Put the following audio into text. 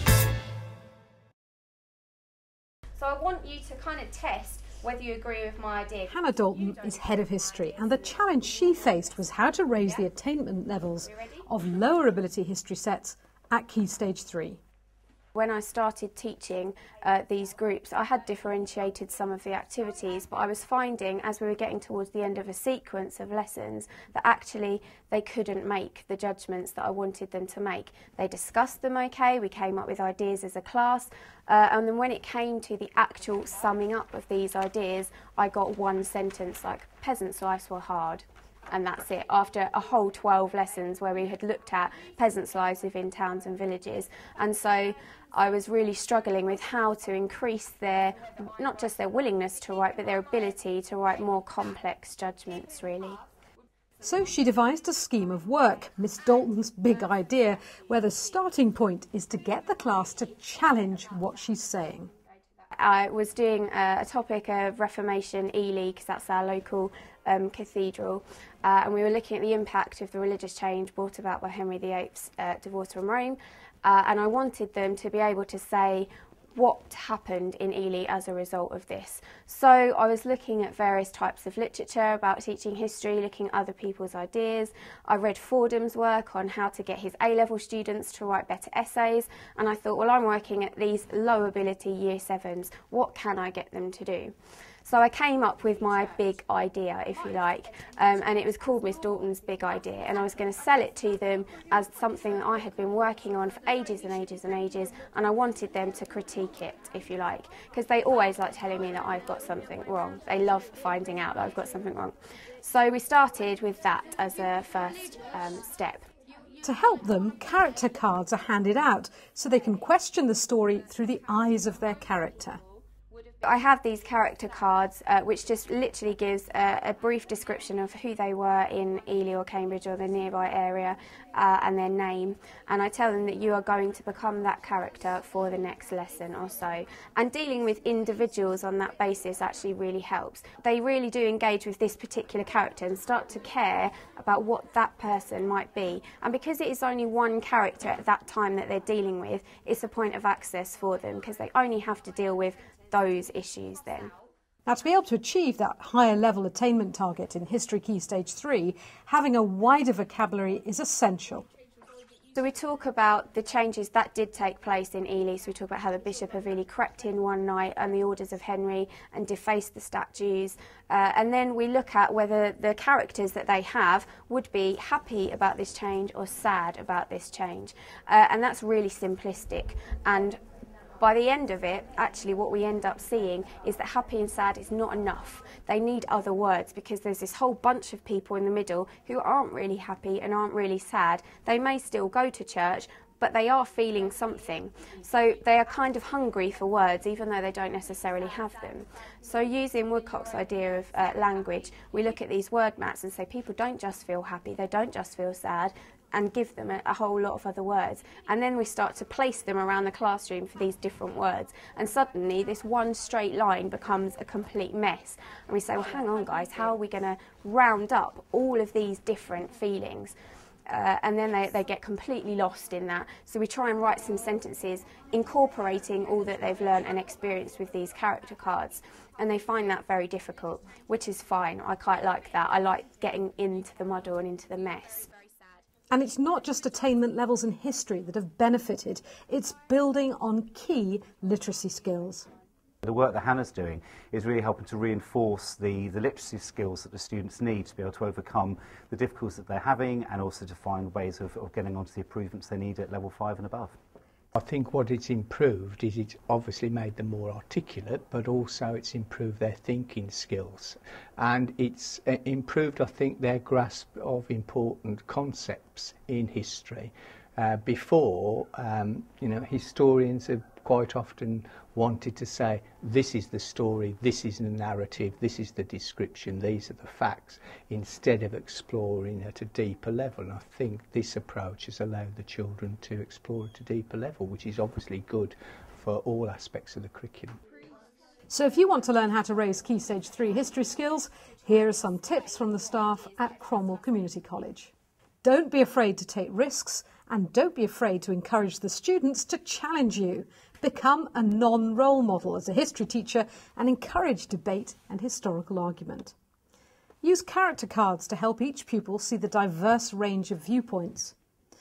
So I want you to kind of test whether you agree with my idea. Hannah Dalton is head of history, and the challenge she faced was how to raise the attainment levels of lower ability history sets at Key Stage 3. When I started teaching uh, these groups, I had differentiated some of the activities, but I was finding as we were getting towards the end of a sequence of lessons that actually they couldn't make the judgments that I wanted them to make. They discussed them okay, we came up with ideas as a class, uh, and then when it came to the actual summing up of these ideas, I got one sentence like, peasants' lives were hard and that's it after a whole 12 lessons where we had looked at peasants' lives within towns and villages. And so I was really struggling with how to increase their, not just their willingness to write, but their ability to write more complex judgments, really. So she devised a scheme of work, Miss Dalton's big idea, where the starting point is to get the class to challenge what she's saying. I was doing a, a topic of Reformation Ely because that's our local um, cathedral, uh, and we were looking at the impact of the religious change brought about by Henry VIII's uh, divorce from Rome, uh, and I wanted them to be able to say what happened in Ely as a result of this. So I was looking at various types of literature about teaching history, looking at other people's ideas. I read Fordham's work on how to get his A-level students to write better essays and I thought, well, I'm working at these low ability year sevens. What can I get them to do? So I came up with my big idea, if you like, um, and it was called Miss Dalton's Big Idea. And I was going to sell it to them as something that I had been working on for ages and ages and ages, and I wanted them to critique it, if you like, because they always like telling me that I've got something wrong. They love finding out that I've got something wrong. So we started with that as a first um, step. To help them, character cards are handed out so they can question the story through the eyes of their character. I have these character cards uh, which just literally gives a, a, brief description of who they were in Ely or Cambridge or the nearby area uh, and their name. And I tell them that you are going to become that character for the next lesson or so. And dealing with individuals on that basis actually really helps. They really do engage with this particular character and start to care about what that person might be. And because it is only one character at that time that they're dealing with it's a point of access for them because they only have to deal with those issues then. Now, to be able to achieve that higher level attainment target in History Key Stage 3, having a wider vocabulary is essential. So we talk about the changes that did take place in Ely. So we talk about how the Bishop of Ely crept in one night and the orders of Henry and defaced the statues. Uh, and then we look at whether the characters that they have would be happy about this change or sad about this change. Uh, and that's really simplistic. And by the end of it, actually, what we end up seeing is that happy and sad is not enough. They need other words because there's this whole bunch of people in the middle who aren't really happy and aren't really sad. They may still go to church, but they are feeling something. So they are kind of hungry for words, even though they don't necessarily have them. So using Woodcock's idea of uh, language, we look at these word mats and say people don't just feel happy, they don't just feel sad, and give them a, a, whole lot of other words. And then we start to place them around the classroom for these different words. And suddenly this one straight line becomes a complete mess. And we say, well, hang on, guys, how are we going to round up all of these different feelings? Uh, and then they, they get completely lost in that. So we try and write some sentences incorporating all that they've learned and experienced with these character cards. And they find that very difficult, which is fine. I quite like that. I like getting into the muddle and into the mess. And it's not just attainment levels in history that have benefited, it's building on key literacy skills. The work that Hannah's doing is really helping to reinforce the, the literacy skills that the students need to be able to overcome the difficulties that they're having and also to find ways of, of getting onto the improvements they need at level 5 and above. I think what it's improved is it's obviously made them more articulate, but also it's improved their thinking skills. And it's uh, improved, I think, their grasp of important concepts in history. Uh, before, um, you know, historians have quite often wanted to say, this is the story, this is the narrative, this is the description, these are the facts, instead of exploring at a deeper level. And I think this approach has allowed the children to explore at a deeper level, which is obviously good for all aspects of the curriculum. So if you want to learn how to raise Key Stage 3 history skills, here are some tips from the staff at Cromwell Community College. Don't be afraid to take risks and don't be afraid to encourage the students to challenge you. Become a non role model as a history teacher and encourage debate and historical argument. Use character cards to help each pupil see the diverse range of viewpoints.